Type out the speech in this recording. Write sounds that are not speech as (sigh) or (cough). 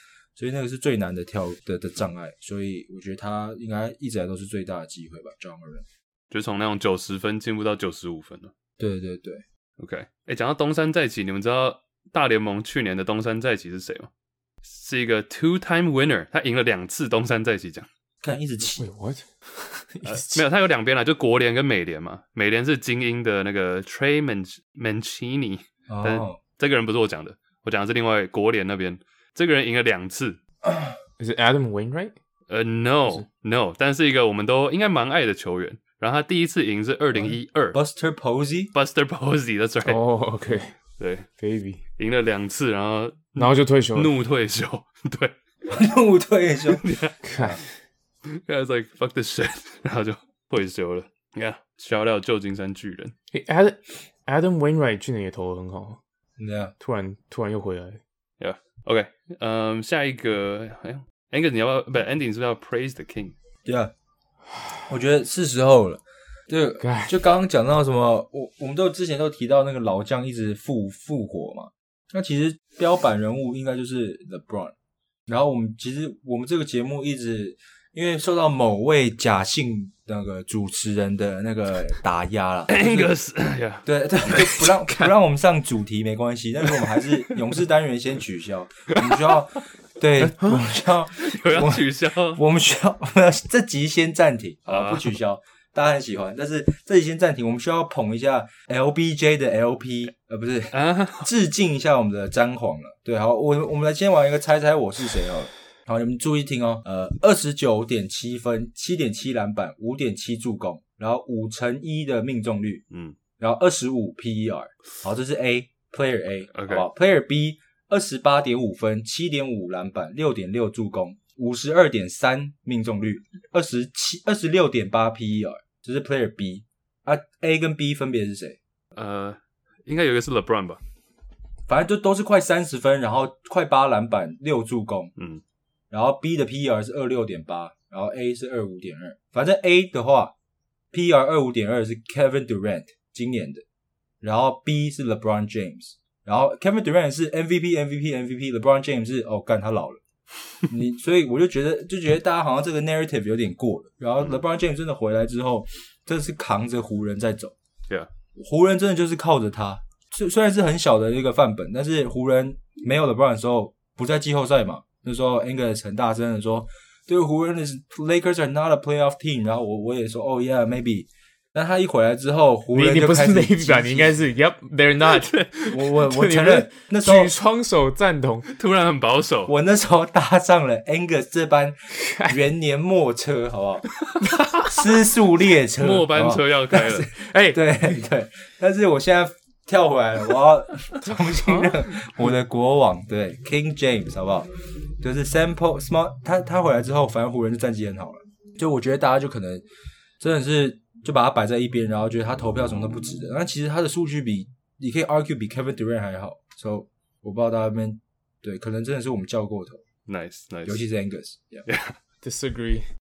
所以那个是最难的跳的的障碍，所以我觉得他应该一直来都是最大的机会吧，John Moran。就从那种九十分进步到九十五分了。对对对， OK，哎、讲到东山再起，你们知道大联盟去年的东山再起是谁吗？是一个 two-time winner，他赢了两次东山再起奖。看一直起喂，what？ (laughs) (laughs) 呃没有，他有两边啦，就国联跟美联嘛。美联是精英的那个 Trey Man Mancini，但哦，这个人不是我讲的，我讲的是另外国联那边。这个人赢了两次， Is it Adam Wainwright？呃，no no，但是一个我们都应该蛮爱的球员。然后他第一次赢是二零一二 Buster Posey， (laughs) Buster Posey 的 right，、哦，OK，嗯对， baby，赢了两次，然后然后就退休了。怒退休，对，怒退休。看， I was like fuck this shit，然 (laughs) 后就退休了。你看，小料旧金山巨人，诶，Adam Adam Wainwright 去年也投的很好，啊那样突然突然又回来。 OK，嗯、下一个，哎呦，Angus，你要不要？不，Andy，你是不是要 praise the (laughs) king？对啊，我觉得是时候了。就 God 就刚刚讲到什么，我我们都之前都提到那个老将一直复复活嘛。那其实标板人物应该就是 LeBron。然后我们其实我们这个节目一直因为受到某位假性那个主持人的那个打压了 (laughs) Angus，哎 (laughs) 呀，对对，就不让不让我们上主题没关系，但是我们还是勇士单元先取消，我们需要对，我们需要 (laughs) 有要取消？ (laughs) 我们需要我们要这集先暂停，好吧啊不取消，大家很喜欢，但是这集先暂停，我们需要捧一下 LBJ 的 LP，呃，不是，啊，致敬一下我们的詹皇了。对，好，我我们来先玩一个猜猜我是谁好了。好，你们注意听哦。呃，二十九点七分，七点七篮板，五点七助攻，然后五乘一的命中率，嗯，然后二十五 PER。好，这是 A player A，好 OK 不好？Player B 二十八点五分，七点五篮板，六点六助攻，五十二点三命中率，二十七二十六点八 PER，这是 Player B。啊，A 跟 B 分别是谁？呃，应该有一个是 LeBron 吧？反正就都是快三十分，然后快八篮板、六助攻，嗯，然后 B 的 PER 是二六点八，然后 A 是二五点二。反正 A 的话，PER 二五点二是 Kevin Durant 今年的，然后 B 是 LeBron James，然后 Kevin Durant 是 MVP MVP MVP，LeBron James 是哦干他老了。你所以我就觉得就觉得大家好像这个 narrative 有点过了，然嗯后 LeBron James 真的回来之后，真的是扛着湖人在走。 Yeah 湖人真的就是靠着他，虽虽然是很小的一个范本，但是湖人没有 LeBron 的时候，不在季后赛嘛，那时候 Angus 很大声的说，对湖人的是 Lakers are not a playoff team，然后我我也说哦 yeah maybe，但他一回来之后，湖你人你就不是开始 Navy 吧？你应该是 Yep，they're not。 (laughs) 我我我 (laughs) 对你承不是认那时候举双手赞同，突然很保守，我那时候搭上了 Angus 这班元年末车，好不 (laughs) 好？失速列车，末班好不好车要开 (laughs) 了。哎，对对，但是我现在跳回来了，我要重 (laughs) 新认我的国王，对 King James 好不好？就是 Sample Small，他他回来之后，反正湖人的战绩很好了，就我觉得大家就可能真的是就把他摆在一边，然后觉得他投票什么都不值得。那其实他的数据比你可以 argue 比 Kevin Durant 还好，so 我不知道大家那边对，可能真的是我们叫过头。 Nice nice，尤其是 Angus。Yeah. (laughs) Disagree，